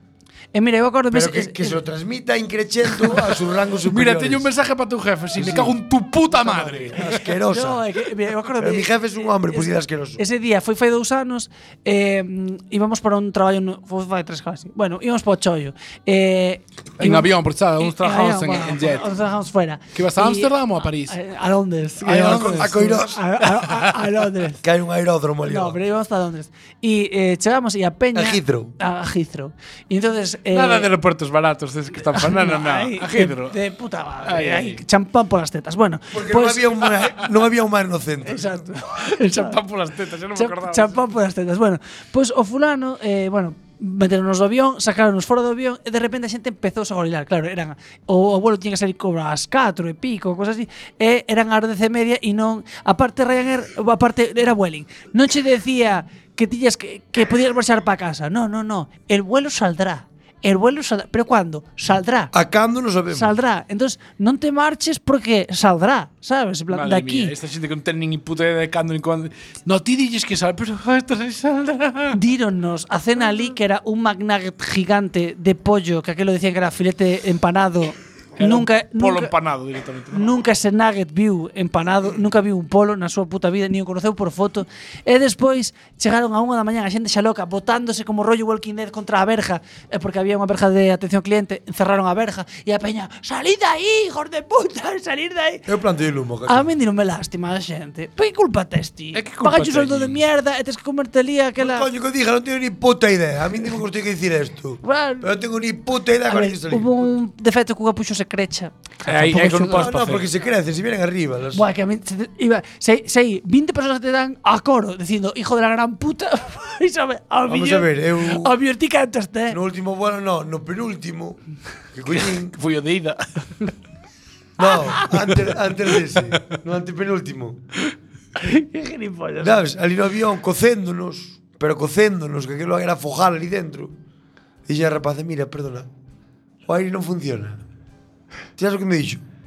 E mira, eu acordo Pero que, que se lo transmita increchendo a sus rangos superiores. Pues, eh, Mira, teño un mensaje para tu jefe. Si me cago en tu puta madre. Asquerosa. No, é que, mira, eu acordo Pero mi jefe es un hombre, pues dirás asqueroso. Ese día foi fai dous anos eh, Íbamos para un traballo no, Foi fai tres casi Bueno, íbamos para o chollo eh, En íbamos- avión, por xa, uns en- trabajábamos en, avión, en bueno, jet. Nos trabajamos fuera. ¿Que ibas a Y- Ámsterdam o a París? A, a Londres. A Eh, Londres. A Coirós. A, a- a- a Londres. Que hay un aeródromo ali. No, pero íbamos a Londres. Y eh, llegamos y a Peña. A Heathrow. A Heathrow. Y entonces. eh, Nada de aeropuertos baratos, es que están No, no, no. ay, A Hidro. De, de puta madre. Ay, ay. ay, champán por las tetas. Bueno. Porque pues, no había un mar, no había un mar inocente. Exacto. El champán por las tetas, yo no me Cha- acordaba. Champán por as tetas. Bueno, pois o fulano, eh, bueno, meteronos do avión, sacaronos fora do avión e de repente a xente empezou a gorilar. Claro, eran o, o vuelo tiña que salir cobra as 4 e pico, cosas así, e eran as 10 e media e non, aparte Ryanair, aparte era Vueling. Non che decía que tiñas que, que podías marchar para casa. No, no, no. El vuelo saldrá. El vuelo saldrá. Pero cuando? Ah. Saldrá. A cando no sabemos. Saldrá. Entonces, non te marches porque saldrá, sabes? En plan, Madre de aquí. mía, este esta gente que no tiene ni puta idea de cando ni cuándo. No, ti dices que sale, pero esto se saldrá. Díronnos a cena ali que era un McNugget gigante de pollo, que aquello decían que era filete empanado. Era un nunca, Polo nunca, empanado directamente. nunca ese nugget viu empanado, nunca viu un polo na súa puta vida, ni o conoceu por foto. E despois chegaron a unha da mañá a xente xa loca, botándose como rollo Walking Dead contra a verja, eh, porque había unha verja de atención cliente, encerraron a verja e a peña, salid de aí, hijos de puta, salid de aí. Eu plantei o lumo, cacho. A mí non me lástima a xente. Pois que culpa tes ti? É que culpa Pagache un soldo teñen. de mierda e tes que comerte ali aquela... Coño, que dije, no tengo ni puta idea. A mí digo que os tengo que decir esto. pero Bueno. no tengo ni puta idea A cuál es ver, que salir. hubo un defecto que o capucho se crecha. Eh, ahí- ahí con un No, paso no, para porque se crecen, se vienen arriba. Las... Buah, que a mí se te- iba, se, se aí, 20 personas te dan a coro dicindo hijo de la gran puta. e sabe, a Vamos a millón- ver, eu- A millón ti cantaste. No último vuelo, no, no penúltimo. Que coñín. Fui yo de ida. No, antes, antes de ese. No, antepenúltimo. Que gilipollas. Sabes, ali no avión, cocéndonos, pero cocéndonos, que aquilo era fojar ali dentro. E xa a rapaza, mira, perdona, o aire non funciona. Ti sabes o que me dixo?